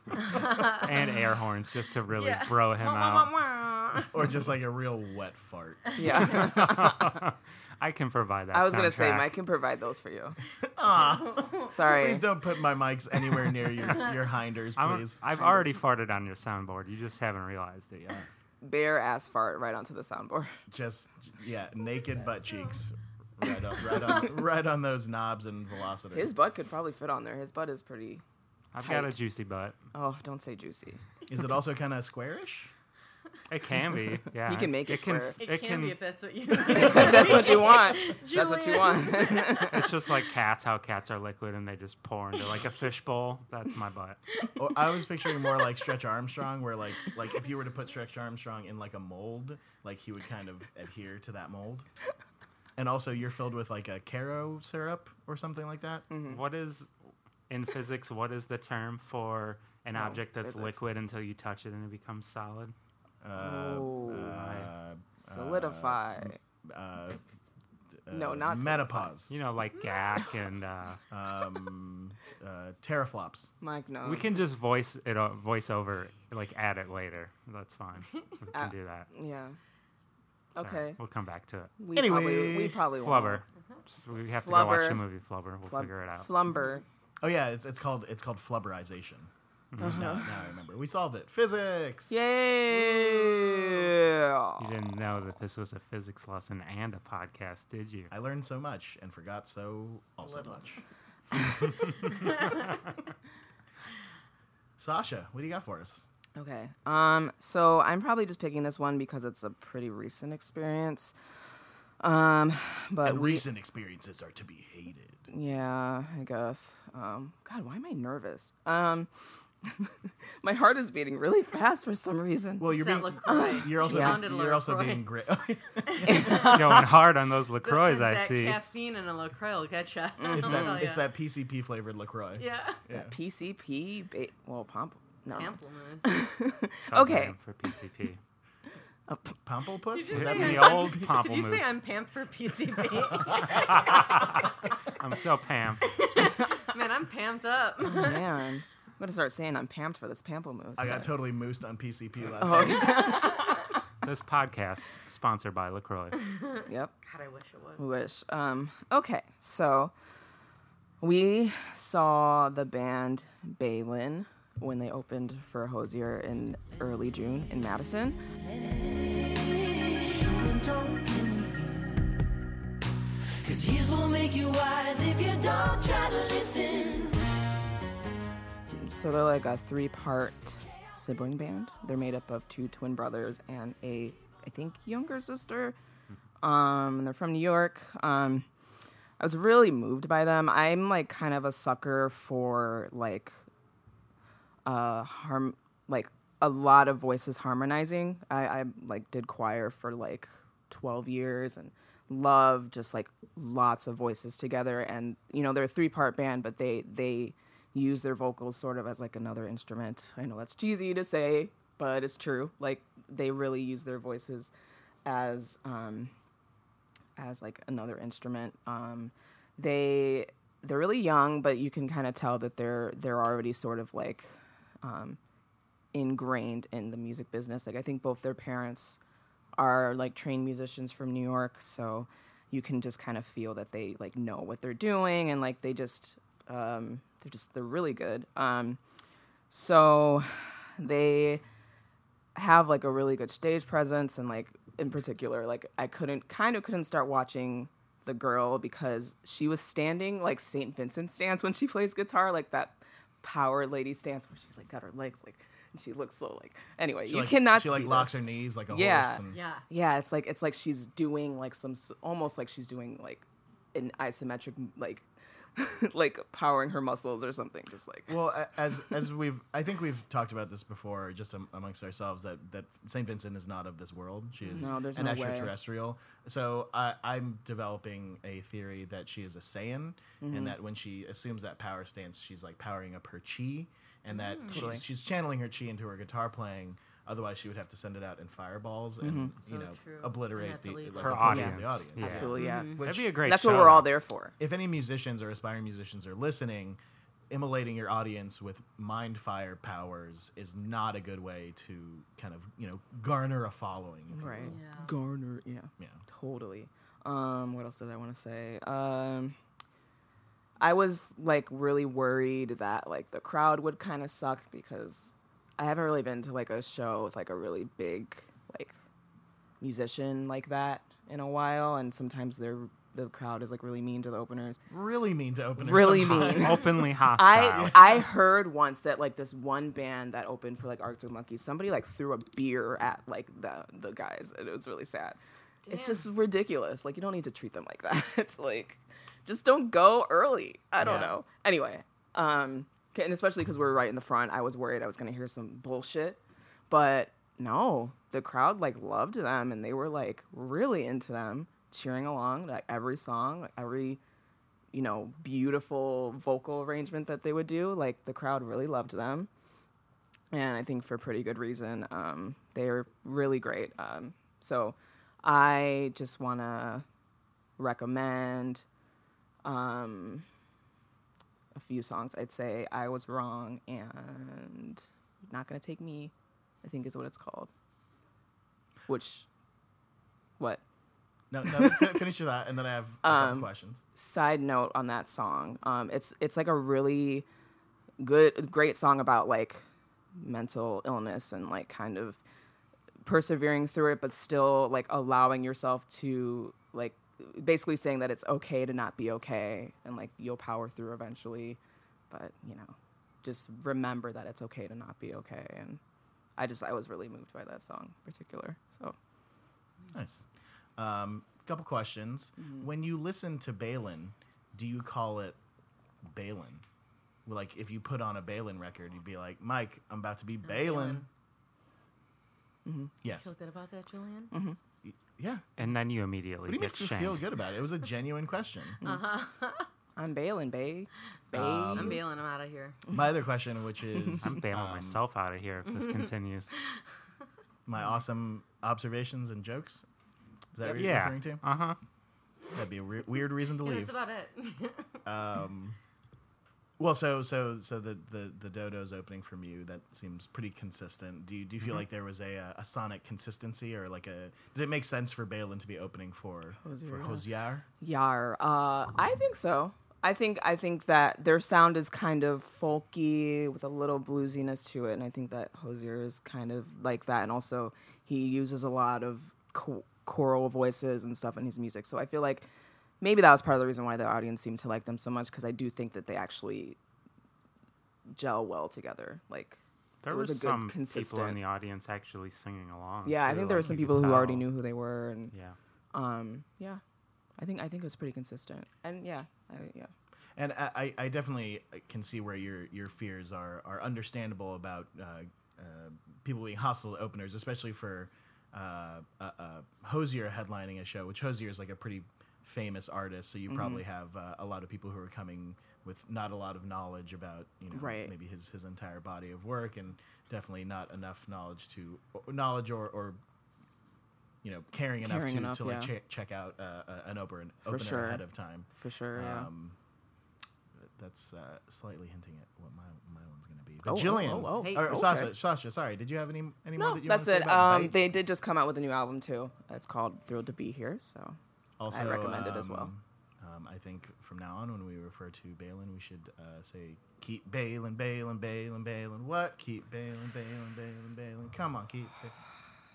and air horns just to really Yeah. bro him out. or just like a real wet fart. Yeah. I can provide that. I was gonna say soundtrack. Mike can provide those for you. Ah, Sorry. please don't put my mics anywhere near your, your hinders, I'm- please. I've already farted on your soundboard. You just haven't realized it yet. Bare ass fart right onto the soundboard. Just yeah, naked butt cheeks, right on, right on, right on those knobs and velocitors. His butt could probably fit on there. His butt is pretty I've got a tight. juicy butt. Oh, don't say juicy. Is it also kind of squarish? It can be. Yeah. You can make it square. It, it can, can- be if that's what you. That's what you want. That's what you Julian. want. It's just like cats, how cats are liquid and they just pour into like a fishbowl. That's my butt. Or I was picturing more like Stretch Armstrong, where like like if you were to put Stretch Armstrong in like a mold, like he would kind of adhere to that mold. And also, you're filled with like a caro syrup or something like that. Mhm. What is in physics? What is the term for an No, object that's Oh, physics. liquid until you touch it and it becomes solid? Uh, Oh. uh, Solidify. uh, d- uh, No, not menopause. You know, like GAC and uh, um, uh, teraflops. Mike knows. we can just voice it, o- voice over, like add it later. That's fine. We Uh, can do that. Yeah. Sorry. Okay. we'll come back to it. We probably Anyway. we probably won't. Flubber. Just- we have to go watch Flubber. the movie Flubber. We'll Flub- figure it out. Flumber. Oh yeah, it's, it's called it's called flubberization. Mm-hmm. Mhm. Now, Uh-huh. now I remember. We solved it. Physics. Yeah. You didn't know that this was a physics lesson and a podcast, did you? I learned so much and forgot so also Little. much. Sasha, what do you got for us? Okay. Um, so I'm probably just picking this one because it's a pretty recent experience. Um, but and we- recent experiences are to be hated. yeah, I guess. Um, God, why am I nervous? Um, my heart is beating really fast for some reason. Well, you're being that LaCroix? you're also She being- sounded you're also LaCroix. being great. Going hard on those The- LaCroix, I that see. caffeine in a LaCroix will get you. Mm, it's that it's that PCP flavored Lacroix. Oh, Yeah. Uh, PCP, ba- well, pomp. No. Compliments. Code okay. name For PCP. Pomplepuss? Did you Would say that be be I'm- all? old Did you say Pomplamoose. I'm pamp for PCP? I'm so Pam. Man, I'm pamped up. Oh, Man, I'm gonna start saying I'm pamped for this pamplemousse. I got totally moosed on PCP last Oh, night. This podcast sponsored by LaCroix. yep. God, I wish it was. Wish. Um, okay, so we saw the band Balin when they opened for Hosier in early June in Madison. Cause years won't make you wise if you don't try to listen. So they're like a three-part sibling band. They're made up of two twin brothers and a, I think, younger sister. Hmm. Um, and they're from New York. Um, I was really moved by them. I'm like kind of a sucker for like uh harm like a lot of voices harmonizing. I, I like did choir for like twelve years and love just like lots of voices together and you know they're a three part band but they they use their vocals sort of as like another instrument. I know that's cheesy to say, but it's true. Like they really use their voices as um as like another instrument. Um, they they're really young, but you can kind of tell that they're they're already sort of like um, ingrained in the music business. Like I think both their parents are like trained musicians from New York, so you can just kind of feel that they like know what they're doing and like they just um, they're just they're really good. Um, so they have like a really good stage presence and like in particular like i couldn't kind of couldn't start watching the girl because she was standing like saint vincent stance when she plays guitar like that power lady stance where she's like got her legs like and she looks so like anyway She, you like- cannot She like see locks this. her knees like a Yeah. horse. And, Yeah. Yeah, it's like it's like she's doing like some s- almost like she's doing like an isometric like like powering her muscles or something just like Well, a- as as we've, I think we've talked about this before, just am- amongst ourselves, that that Saint Vincent is not of this world. She is No, there's an no way. extraterrestrial. So I, I'm developing a theory that she is a Saiyan, Mm-hmm. and that when she assumes that power stance, she's like powering up her chi, and that Mm. she's, she's channeling her chi into her guitar playing. Otherwise, she would have to send it out in fireballs and Mm-hmm. you So know true. And obliterate that's the, illegal. like, Her the function of audience. the audience. Yeah. absolutely yeah Which- That'd be a great that's show. what we're all though. there for if any musicians or aspiring musicians are listening, immolating your audience with mind fire powers is not a good way to kind of you know garner a following. if you will. right Yeah. garner yeah Yeah. Totally. Um, what else did I want to say? Um, I was like really worried that like the crowd would kind of suck because I haven't really been to like a show with like a really big like musician like that in a while, and sometimes they're the crowd is like really mean to the openers. Really mean to open. Really sometimes. mean. openly hostile. I I heard once that like this one band that opened for like Arctic Monkeys, somebody like threw a beer at like the the guys, and it was really sad. It's Damn. just ridiculous. Like you don't need to treat them like that. It's like just don't go early. I don't Yeah. know. Anyway, um, 'kay, and especially because we we're right in the front, I was worried I was gonna hear some bullshit, but no, the crowd like loved them and they were like really into them, cheering along like every song, like, every you know, beautiful vocal arrangement that they would do. Like the crowd really loved them, and I think for pretty good reason. Um, they are really great. Um, so I just want to recommend um, a few songs. I'd say "I Was Wrong" and "Not Gonna Take Me," I think is what it's called. Which, what? No, no. fin- finish your that, and then I have a couple Um, questions. side note on that song. Um, it's it's like a really good, great song about like mental illness and like kind of persevering through it, but still like allowing yourself to like basically saying that it's okay to not be okay and like you'll power through eventually. But you know, just remember that it's okay to not be okay. And I just I was really moved by that song in particular. So Nice. Um, couple questions. Mm-hmm. When you listen to Balin, do you call it Balin? Like, if you put on a Balin record, you'd be like, Mike, I'm about to be Balin. Balin. Yes. Mm-hmm. Feel good about that, Julian? Y- Yeah. and then you immediately What do you mean get you shanked. feel good about it? It was a genuine question. I'm bailing, babe. Babe. Um, I'm bailing him out of here. My other question, which is I'm bailing um, myself out of here if this continues. my awesome observations and jokes. Is that what you're Yeah. referring to? Uh huh. That'd be a re- weird reason to Yeah, leave. that's about it. Um, well, so so so the, the the Dodo's opening from you that seems pretty consistent. Do you do you Mm-hmm. feel like there was a, uh, a sonic consistency or like a did it make sense for Balin to be opening for for Hosier. Hosier? Yar. Uh, I think so. I think I think that their sound is kind of folky with a little bluesiness to it, and I think that Hosier is kind of like that. And also, he uses a lot of cho- choral voices and stuff in his music. So I feel like maybe that was part of the reason why the audience seemed to like them so much because I do think that they actually gel well together. Like There it was, were a good some consistent. people in the audience actually singing along. yeah, I too, think there were like, some you could people who already tell. knew who they were, and Yeah. um, yeah, I think I think it was pretty consistent. And yeah, I, yeah. And I, I I definitely can see where your your fears are are understandable about uh, uh, people being hostile to openers, especially for uh, uh, uh, Hosier headlining a show, which Hosier is like a pretty famous artist, so you Mm-hmm. probably have uh, a lot of people who are coming with not a lot of knowledge about you know Right. maybe his his entire body of work, and definitely not enough knowledge to or knowledge or. or you know, caring enough Caring to, enough, to like yeah. che- check out uh, uh, an open, For opener sure. ahead of time. For sure, yeah. Um, th- that's uh, slightly hinting at what my my one's gonna be. Oh, But oh, Jillian, oh, oh. Hey, or okay. Sasha, Sasha, sorry, did you have any any more no, that you wanna that's say it. about Um, Bite? they did just come out with a new album too. It's called Thrilled to Be Here. So also, recommend it as well. um, Um, I think from now on, when we refer to Balin, we should uh, say keep Balin, Balin, Balin, Balin. What? Keep Balin, Balin, Balin, Balin. Come on, keep. Balin.